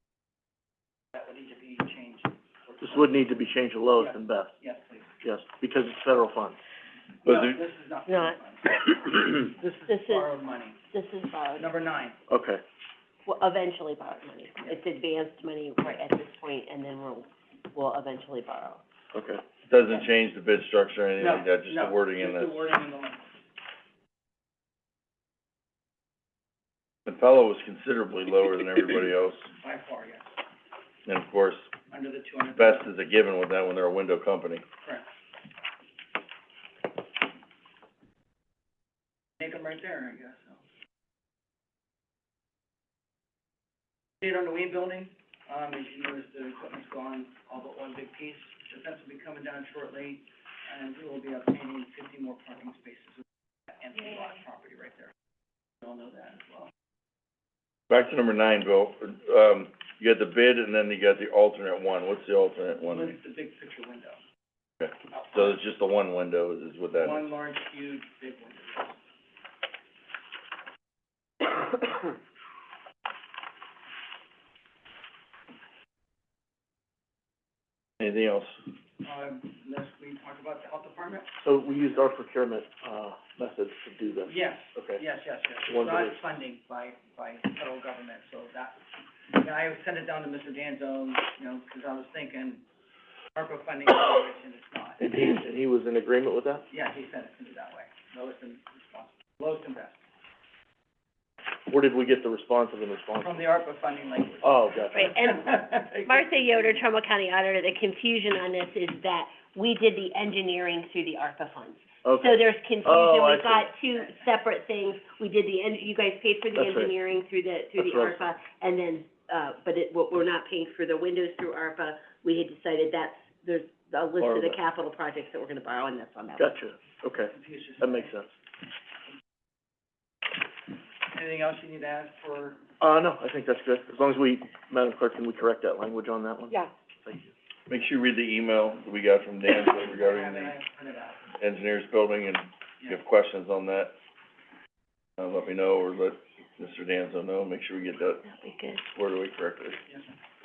That would need to be changed. for- This would need to be changed to lowest and best, Yes, please. yes, because it's federal funds. Was No, there- this is not. No, This This is is- borrowed money. This is borrowed, Number nine. Okay, well, eventually borrowed money. It's advanced money right at this point, and then we'll, we'll eventually borrow. okay. Doesn't change the bid structure or anything like that, just No, the wording no, in this. just the wording in the language. The fellow was considerably lower than everybody else, by far, yes, and of course, under the two hundred. best is a given with that when they're a window company. Correct. Make them right there, I guess, so. See it on the Ween building, um, as you notice, the equipment's gone, all but one big piece, the fence will be coming down shortly, and we will be obtaining fifty more parking spaces with that empty lot property right there. You all know that as well. Back to number nine, Bill, um, you got the bid and then you got the alternate one, what's the alternate one? It's the big picture window. Okay. Out So front. it's just the one window is what that is. One large, huge, big one. Anything else? Um, unless we talk about the health department? So we used our procurement, uh, method to do this, Yes, okay? yes, yes, yes. One Not belief. funding by, by federal government, so that, yeah, I sent it down to Mr. Danzo, you know, because I was thinking ARPA funding, which, and it's not. And he, and he was in agreement with that? Yeah, he sent it to me that way, lowest and responsible, lowest and best, Where did we get the responsive and responsible? from the ARPA funding language. Oh, gotcha. Right, and Martha Yoder, Trumbull County Auditor, the confusion on this is that we did the engineering through the ARPA funds. Okay. So there's confusion, Oh, we I got two separate things, we did the en- you guys paid for the That's right. engineering through the, through the That's ARPA, and then, uh, but it, what we're not paying for the windows through ARPA, we had decided that's, there's a list Borrow of the that. capital projects that we're gonna borrow, and that's on that. Gotcha, okay, Confucius. that makes sense. Anything else you need to add for, Uh, no, I think that's good, as long as we, Madam Clerk, can we correct that language on that one? Yeah. Thank you. Make sure you read the email that we got from Dan regarding I the have it printed out. engineers building, and if you have questions on that, uh, let me know, or let Mr. Danzo know, make sure we get that That'd be good. squared away correctly. Yes, sir.